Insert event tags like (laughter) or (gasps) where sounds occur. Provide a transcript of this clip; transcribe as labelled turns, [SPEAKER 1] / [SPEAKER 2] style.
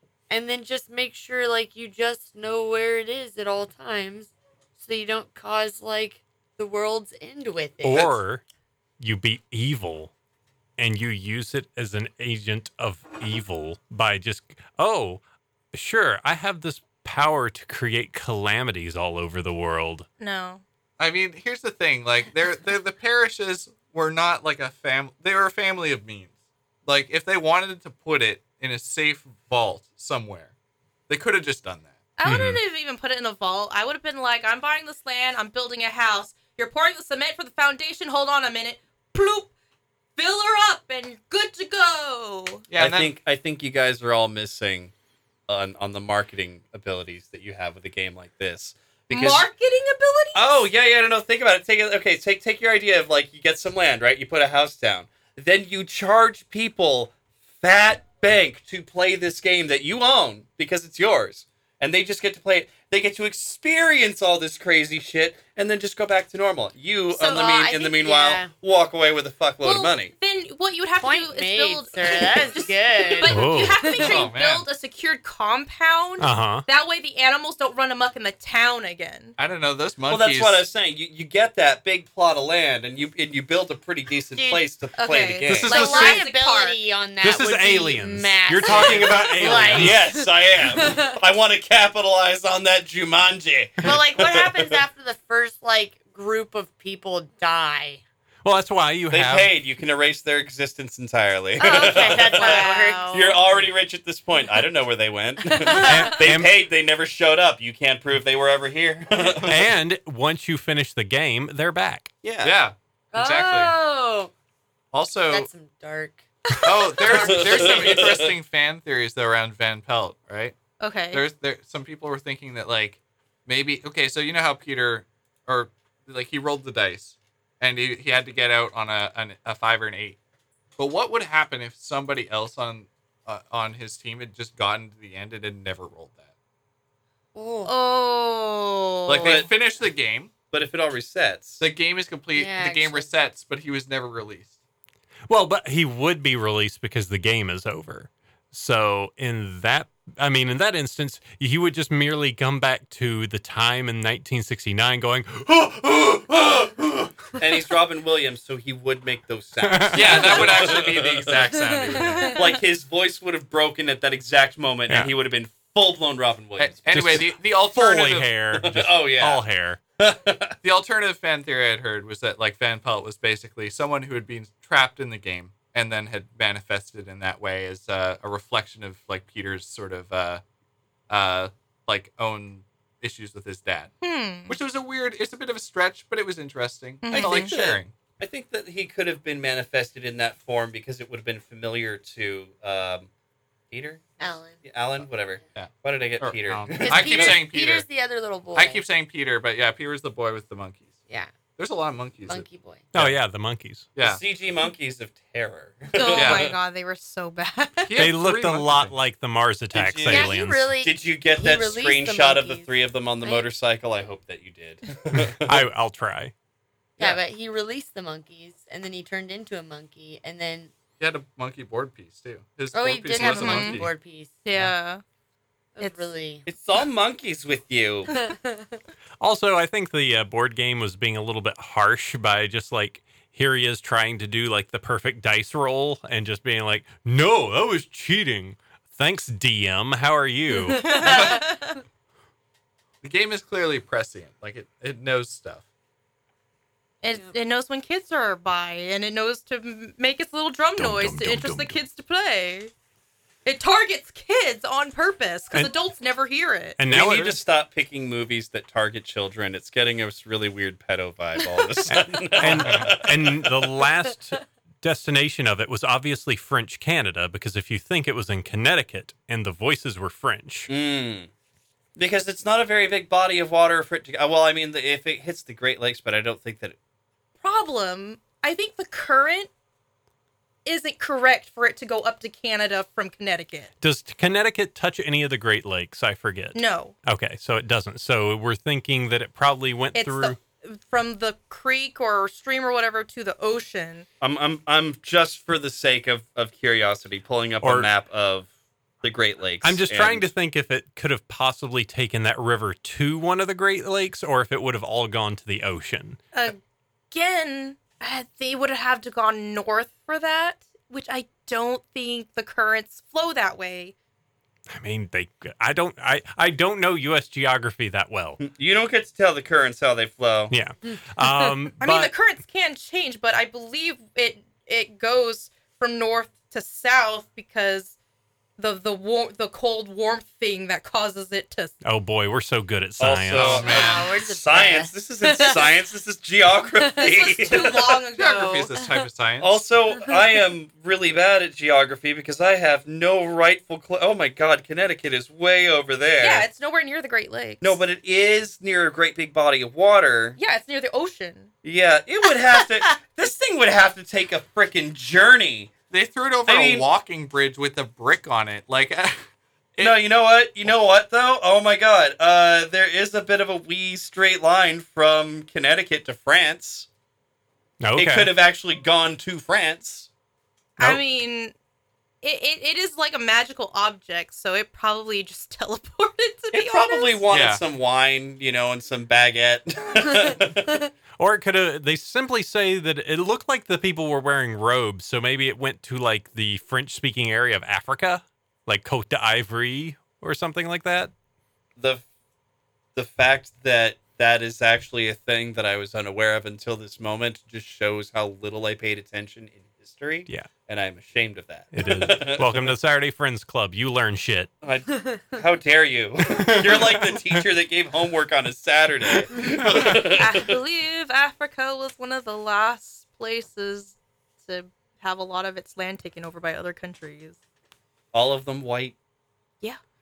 [SPEAKER 1] and then just make sure like you just know where it is at all times so you don't cause like the world's end with it.
[SPEAKER 2] or you be evil and you use it as an agent of evil by just, oh, sure, I have this power to create calamities all over the world.
[SPEAKER 3] no.
[SPEAKER 4] I mean, here's the thing: like, they're, they're the parishes were not like a fam. They were a family of means. Like, if they wanted to put it in a safe vault somewhere, they could have just done that.
[SPEAKER 3] I wouldn't
[SPEAKER 4] Mm-hmm.
[SPEAKER 3] have even put it in a vault. I would have been like, I'm buying this land, I'm building a house. You're pouring the cement for the foundation. Hold on a minute. Bloop. Fill her up and good to go.
[SPEAKER 4] Yeah,
[SPEAKER 5] I
[SPEAKER 4] and then,
[SPEAKER 5] think I think you guys are all missing on on the marketing abilities that you have with a game like this. Because
[SPEAKER 3] Marketing ability?
[SPEAKER 5] Oh yeah, yeah, no, no. Think about it. Take it. Okay, take take your idea of like you get some land, right? You put a house down, then you charge people fat bank to play this game that you own because it's yours, and they just get to play it. They get to experience all this crazy shit, and then just go back to normal. You,
[SPEAKER 1] So,
[SPEAKER 5] on the
[SPEAKER 1] uh,
[SPEAKER 5] mean,
[SPEAKER 1] I
[SPEAKER 5] in the
[SPEAKER 1] think-
[SPEAKER 5] meanwhile,
[SPEAKER 1] yeah.
[SPEAKER 5] walk away with a fuckload
[SPEAKER 3] Well,
[SPEAKER 5] of money.
[SPEAKER 3] Then what you would have to
[SPEAKER 1] Point
[SPEAKER 3] do is
[SPEAKER 1] made,
[SPEAKER 3] build. (laughs)
[SPEAKER 1] (laughs) sir. That is good.
[SPEAKER 3] But
[SPEAKER 2] Oh.
[SPEAKER 3] you have to make sure
[SPEAKER 4] Oh,
[SPEAKER 3] you
[SPEAKER 4] man. Oh.
[SPEAKER 3] build a secured compound.
[SPEAKER 2] Uh huh.
[SPEAKER 3] That way the animals don't run amok in the town again.
[SPEAKER 4] I don't know those
[SPEAKER 5] Well,
[SPEAKER 4] monkeys.
[SPEAKER 5] that's what I was saying. You, you get that big plot of land, and you and you build a pretty decent
[SPEAKER 1] Dude,
[SPEAKER 5] place to play the
[SPEAKER 3] okay.
[SPEAKER 5] game.
[SPEAKER 2] This is
[SPEAKER 1] like
[SPEAKER 2] the same-
[SPEAKER 1] liability on that.
[SPEAKER 2] This is
[SPEAKER 1] would be
[SPEAKER 2] aliens.
[SPEAKER 1] massive.
[SPEAKER 2] You're talking about aliens.
[SPEAKER 1] Like-
[SPEAKER 5] yes, I am. I want to capitalize on that Jumanji.
[SPEAKER 1] (laughs) but like, what happens after the first like group of people die?
[SPEAKER 2] Well, that's why you
[SPEAKER 5] They
[SPEAKER 2] have.
[SPEAKER 5] paid. You can erase their existence entirely.
[SPEAKER 1] Oh, okay,
[SPEAKER 5] (laughs)
[SPEAKER 1] that's how
[SPEAKER 3] Wow.
[SPEAKER 1] it works.
[SPEAKER 5] You're already rich at this point. I don't know where they
[SPEAKER 1] (laughs)
[SPEAKER 5] went. (laughs)
[SPEAKER 2] and,
[SPEAKER 5] they
[SPEAKER 2] and-
[SPEAKER 5] paid. They never showed up. You can't prove they were ever here.
[SPEAKER 2] (laughs)
[SPEAKER 5] (laughs)
[SPEAKER 2] and once you finish the game, they're back.
[SPEAKER 5] yeah.
[SPEAKER 4] Yeah.
[SPEAKER 5] Ah.
[SPEAKER 4] Exactly.
[SPEAKER 1] Oh,
[SPEAKER 4] Also,
[SPEAKER 1] that's some dark.
[SPEAKER 4] oh, there's there's some interesting fan theories though around Van Pelt, right?
[SPEAKER 3] Okay.
[SPEAKER 4] There's there some people were thinking that like maybe okay, so you know how Peter or like he rolled the dice and he, he had to get out on a an, a five or an eight. But what would happen if somebody else on uh, on his team had just gotten to the end and had never rolled that?
[SPEAKER 1] Oh,
[SPEAKER 3] oh.
[SPEAKER 4] Like they
[SPEAKER 5] But-
[SPEAKER 4] finished the game,
[SPEAKER 5] But if it all resets,
[SPEAKER 4] the game is complete,
[SPEAKER 1] Yeah,
[SPEAKER 4] the game
[SPEAKER 1] actually.
[SPEAKER 4] resets, but he was never released.
[SPEAKER 2] Well, but he would be released because the game is over. So in that, I mean, in that instance, he would just merely come back to the time in 1969, going,
[SPEAKER 5] (gasps) and he's Robin Williams, so he would make those sounds.
[SPEAKER 4] (laughs) Yeah, that would actually be the exact sound. he would make.
[SPEAKER 5] (laughs) like his voice would have broken at that exact moment,
[SPEAKER 2] Yeah.
[SPEAKER 5] and he would have been full blown Robin
[SPEAKER 4] A-
[SPEAKER 5] Williams.
[SPEAKER 4] Anyway, the, the
[SPEAKER 2] fully
[SPEAKER 4] alternative
[SPEAKER 1] (laughs)
[SPEAKER 2] hair, just
[SPEAKER 5] oh yeah.
[SPEAKER 2] all hair.
[SPEAKER 4] the alternative fan theory I'd heard was that like Van Pelt was basically someone who had been trapped in the game and then had manifested in that way as uh, a reflection of like Peter's sort of uh, uh, like own issues with his dad,
[SPEAKER 3] Hmm.
[SPEAKER 4] which was a weird. It's a bit of a stretch, but it was interesting.
[SPEAKER 1] Mm-hmm.
[SPEAKER 3] Mhm.
[SPEAKER 4] I like
[SPEAKER 5] think that-
[SPEAKER 4] sharing.
[SPEAKER 5] I think that he could have been manifested in that form because it would have been familiar to um, Peter,
[SPEAKER 1] Alan.
[SPEAKER 5] Alan, whatever.
[SPEAKER 4] Yeah.
[SPEAKER 5] Why did I get
[SPEAKER 4] Or,
[SPEAKER 5] Peter? (laughs)
[SPEAKER 4] um,
[SPEAKER 1] Because
[SPEAKER 4] I keep
[SPEAKER 1] Peter-
[SPEAKER 4] saying Peter.
[SPEAKER 1] Peter's the other little boy.
[SPEAKER 4] I keep saying Peter, but yeah, Peter's the boy with the monkeys.
[SPEAKER 1] yeah,
[SPEAKER 4] There's a lot of monkeys. that-
[SPEAKER 1] monkey boy.
[SPEAKER 2] Oh yeah, the monkeys.
[SPEAKER 4] yeah,
[SPEAKER 5] The CG monkeys of terror.
[SPEAKER 2] (laughs)
[SPEAKER 3] Oh
[SPEAKER 4] Yeah.
[SPEAKER 3] my god, they were so bad.
[SPEAKER 4] He had
[SPEAKER 2] They looked
[SPEAKER 4] three
[SPEAKER 2] a
[SPEAKER 4] monkeys, I
[SPEAKER 2] lot
[SPEAKER 4] think.
[SPEAKER 2] like the Mars attacks
[SPEAKER 5] you-
[SPEAKER 1] Yeah, he
[SPEAKER 2] aliens.
[SPEAKER 5] (laughs)
[SPEAKER 1] really.
[SPEAKER 5] Did you get
[SPEAKER 1] He
[SPEAKER 5] that
[SPEAKER 1] released the
[SPEAKER 5] screenshot of the
[SPEAKER 1] monkeys,
[SPEAKER 5] three of them on the
[SPEAKER 1] right?
[SPEAKER 5] motorcycle? I hope that you did. (laughs)
[SPEAKER 2] I, I'll try.
[SPEAKER 1] yeah, but he released the monkeys, and then he turned into a monkey, and then
[SPEAKER 4] He had a monkey board piece too. His
[SPEAKER 1] oh,
[SPEAKER 4] board
[SPEAKER 1] he
[SPEAKER 4] piece
[SPEAKER 1] did have
[SPEAKER 4] was
[SPEAKER 1] a
[SPEAKER 4] a
[SPEAKER 3] monkey
[SPEAKER 1] monkey board piece.
[SPEAKER 3] (laughs) yeah.
[SPEAKER 1] That was
[SPEAKER 3] It's- (laughs)
[SPEAKER 1] really.
[SPEAKER 5] it's all monkeys with
[SPEAKER 1] (laughs)
[SPEAKER 5] you.
[SPEAKER 2] Also, I think the uh, board game was being a little bit harsh by just like here he is trying to do like the perfect dice roll and just being like, "No, that was cheating." Thanks, DM. How are you?
[SPEAKER 3] (laughs)
[SPEAKER 4] The game is clearly prescient. Like it, it knows stuff.
[SPEAKER 3] it, it knows when kids are by, and it knows to m- make its little drum
[SPEAKER 2] Dum,
[SPEAKER 3] noise
[SPEAKER 2] dum,
[SPEAKER 3] to
[SPEAKER 2] dum,
[SPEAKER 3] interest
[SPEAKER 2] dum,
[SPEAKER 3] the
[SPEAKER 2] dum.
[SPEAKER 3] kids to play. It targets kids on purpose because
[SPEAKER 2] And-
[SPEAKER 3] adults never hear it.
[SPEAKER 2] And
[SPEAKER 5] Now
[SPEAKER 2] now
[SPEAKER 5] we
[SPEAKER 2] it
[SPEAKER 5] need to
[SPEAKER 2] is.
[SPEAKER 5] stop picking movies that target children. It's getting us really weird pedo vibe all of a sudden.
[SPEAKER 2] (laughs) And, and the last destination of it was obviously French Canada because if you think it was in Connecticut and the voices were French,
[SPEAKER 5] Mm. Because it's not a very big body of water for it to. uh, Well, I mean, the, if it hits the Great Lakes, but I don't think that. It,
[SPEAKER 3] Problem, I think the current isn't correct for it to go up to Canada from Connecticut.
[SPEAKER 2] does Connecticut touch any of the Great Lakes? I forget.
[SPEAKER 3] No,
[SPEAKER 2] Okay, so it doesn't. So we're thinking that it probably went
[SPEAKER 3] it's
[SPEAKER 2] through.
[SPEAKER 3] the, from the creek or stream or whatever to the ocean.
[SPEAKER 5] I'm, I'm, I'm just for the sake of, of curiosity, pulling up
[SPEAKER 2] Or-
[SPEAKER 5] a map of the Great Lakes.
[SPEAKER 2] I'm just
[SPEAKER 5] and-
[SPEAKER 2] trying to think if it could have possibly taken that river to one of the Great Lakes or if it would have all gone to the ocean.
[SPEAKER 3] again, uh, they would have to gone north for that, which I don't think the currents flow that way.
[SPEAKER 2] I mean, they I don't I I don't know US geography that
[SPEAKER 5] (laughs)
[SPEAKER 2] well.
[SPEAKER 5] You don't get to tell the currents how they flow.
[SPEAKER 2] Yeah. Um
[SPEAKER 3] (laughs) I mean, the
[SPEAKER 2] but
[SPEAKER 3] currents can change, but I believe it it goes from north to south because the the warm the cold warmth thing that causes it to
[SPEAKER 2] Oh boy, we're so good at science.
[SPEAKER 5] Also, uh,
[SPEAKER 1] man. Oh, we're the
[SPEAKER 5] science.
[SPEAKER 1] best.
[SPEAKER 3] (laughs)
[SPEAKER 5] This isn't science. This is geography.
[SPEAKER 3] this was too long ago
[SPEAKER 4] (laughs) Geography is this type of science.
[SPEAKER 5] (laughs) Also, I am really bad at geography because I have no rightful. Cl- oh my God, Connecticut is way over there.
[SPEAKER 3] yeah it's nowhere near the great lakes
[SPEAKER 5] no, but it is near a great big body of water.
[SPEAKER 3] yeah it's near the ocean
[SPEAKER 5] Yeah, it would have
[SPEAKER 3] (laughs)
[SPEAKER 5] to. this thing would have to take a freaking journey.
[SPEAKER 4] they threw it over
[SPEAKER 5] I mean-
[SPEAKER 4] a walking bridge with a brick on it. Like, (laughs) It-
[SPEAKER 5] no, you know what? You know what though? Oh my God, uh, there is a bit of a wee straight line from Connecticut to France.
[SPEAKER 2] okay.
[SPEAKER 5] It could have actually gone to France.
[SPEAKER 3] i
[SPEAKER 2] Nope.
[SPEAKER 3] mean it, it, it is like a magical object so it probably just (laughs) teleported to be
[SPEAKER 5] It probably
[SPEAKER 3] honest.
[SPEAKER 5] wanted
[SPEAKER 4] Yeah.
[SPEAKER 5] some wine, you know, and
[SPEAKER 3] (laughs)
[SPEAKER 5] some baguette.
[SPEAKER 2] Or it could have. They simply say that it looked like the people were wearing robes, so maybe it went to like the French-speaking area of Africa, like Cote d'Ivoire or something like that.
[SPEAKER 5] the the fact that that is actually a thing that I was unaware of until this moment just shows how little I paid attention in history.
[SPEAKER 2] Yeah.
[SPEAKER 5] and I'm ashamed of that.
[SPEAKER 2] It
[SPEAKER 5] (laughs)
[SPEAKER 2] is. Welcome to Saturday Friends Club. You learn shit.
[SPEAKER 5] I- how dare you? (laughs) You're like the teacher that gave homework on a Saturday.
[SPEAKER 3] I believe Africa was one of the last places to have a lot of its land taken over by other countries.
[SPEAKER 5] All of them white.